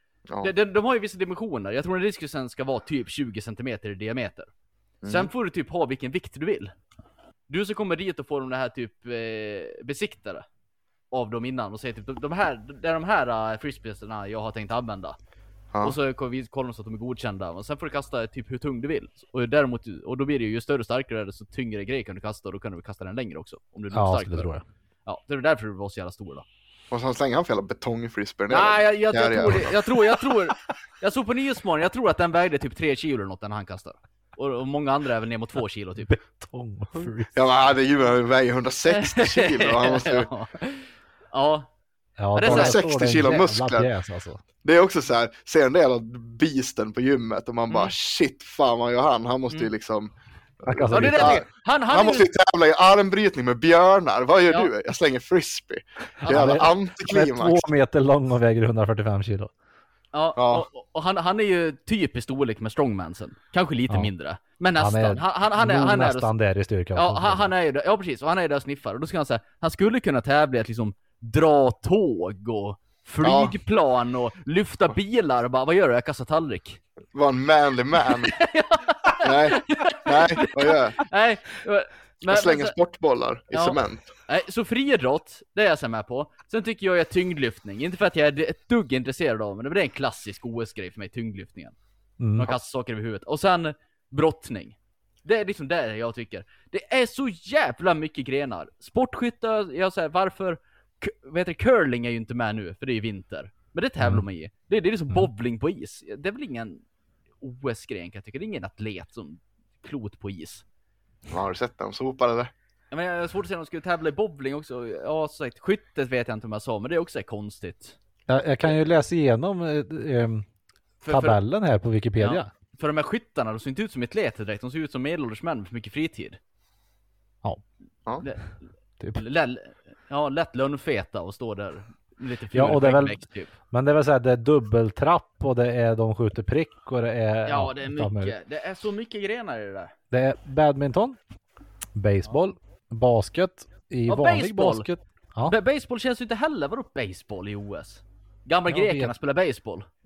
ja. de, de, de har ju vissa dimensioner, jag tror att diskusen ska vara typ 20 cm i diameter. Mm. Sen får du typ ha vilken vikt du vill. Du som kommer dit och får de här typ eh, besiktade av dem innan och säger typ de, de här, det är de här uh, frisbeesarna jag har tänkt använda. Ja. Och så kollar vi kollar de så att de är godkända och sen får du kasta typ hur tung du vill. Och däremot, och då blir det ju, ju större och starkare desto tyngre grej kan du kasta och då kan du kasta den längre också. Om du är Ja, stark skulle för tro det. jag. Ja, det är därför du var så jävla stor då. Och sen slänger han för jävla betongfrisbee ner Nej, jag, jag, den. jag, Där är tror det, jag tror, jag tror, jag såg på Nyhetsmorgon, jag tror att den vägde typ 3 kilo eller något den han kastade. Och, och många andra är väl ner mot 2 kilo typ. Betong. freak. Ja, men herregud, han väger 160 kilo. och Han måste, ju- Alltså, ja. ja, Ja, det är så här Daniel Ståhl 60 en kilo jävla muskler. pjäs, alltså. Det är också så här, ser en del av beasten på gymmet och man bara Mm. shit, fan vad gör han? Han måste ju Mm. liksom... Han kastar ja det är det jag tänker. Han, han, Han måste ju tävla i armbrytning med björnar. Vad gör Ja. du? Jag slänger frisbee. Det är Ja, jävla det- Han är antiklimax. två meter lång och väger 145 kilo. ja, Ja. Och, och han, han är ju typ i storlek med strongmansen. Kanske lite Ja. mindre. Men nästan. Han är, han, han, är, nog han är, nästan där i styrka. ja, han, han är ju där, ja precis, och han är ju där och sniffar. Och då ska han säga, han skulle kunna tävla i att liksom dra tåg och flygplan och lyfta bilar och bara, vad gör du? Jag kastar tallrik. Var en manly man. nej, nej, vad gör jag? Nej, eh, men, men Jag slänger så- sportbollar i Ja. cement. Nej, så friidrott, det är jag så här med på. Sen tycker jag att tyngdlyftning, inte för att jag är ett dugg intresserad av men det är en klassisk OS-grej för mig, tyngdlyftningen. Mm. De kastar saker över huvudet. Och sen brottning. Det är liksom det jag tycker. Det är så jävla mycket grenar. Sportskytte, jag säger varför? K- vad heter det? Curling är ju inte med nu, för det är ju vinter. Men det tävlar Mm. man i. Det, det är liksom Mm. bowling på is. Det är väl ingen OS-gren kan jag tycka. Det är ingen atlet som klot på is. Ja, har du sett dem sopa det där? Ja, men jag har svårt att se om de skulle tävla i bowling också. Ja, som sagt, skyttet vet jag inte om jag sa, men det är också konstigt. Jag, jag kan ju läsa igenom eh, ehm, För, för, tabellen här på Wikipedia. Ja. för de här skyttarna, de ser inte ut som atleter direkt, de ser ut som medelålders män med för mycket fritid. Ja. Ja. L- Typ. l- ja, lätt lönfeta och står där Lite Ja, och det är väl- fyrfäktmäck, typ. Men det är väl såhär, det är dubbeltrapp och det är de skjuter prick och det är... Ja, det är allt möjligt. mycket. Det är så mycket grenar i det där. Det är badminton, baseball, basket, i Ja, vanlig baseball. basket. Ja. Men baseball känns ju inte heller, vadå baseball i OS? Gamla Jag grekerna vet. spelar baseball.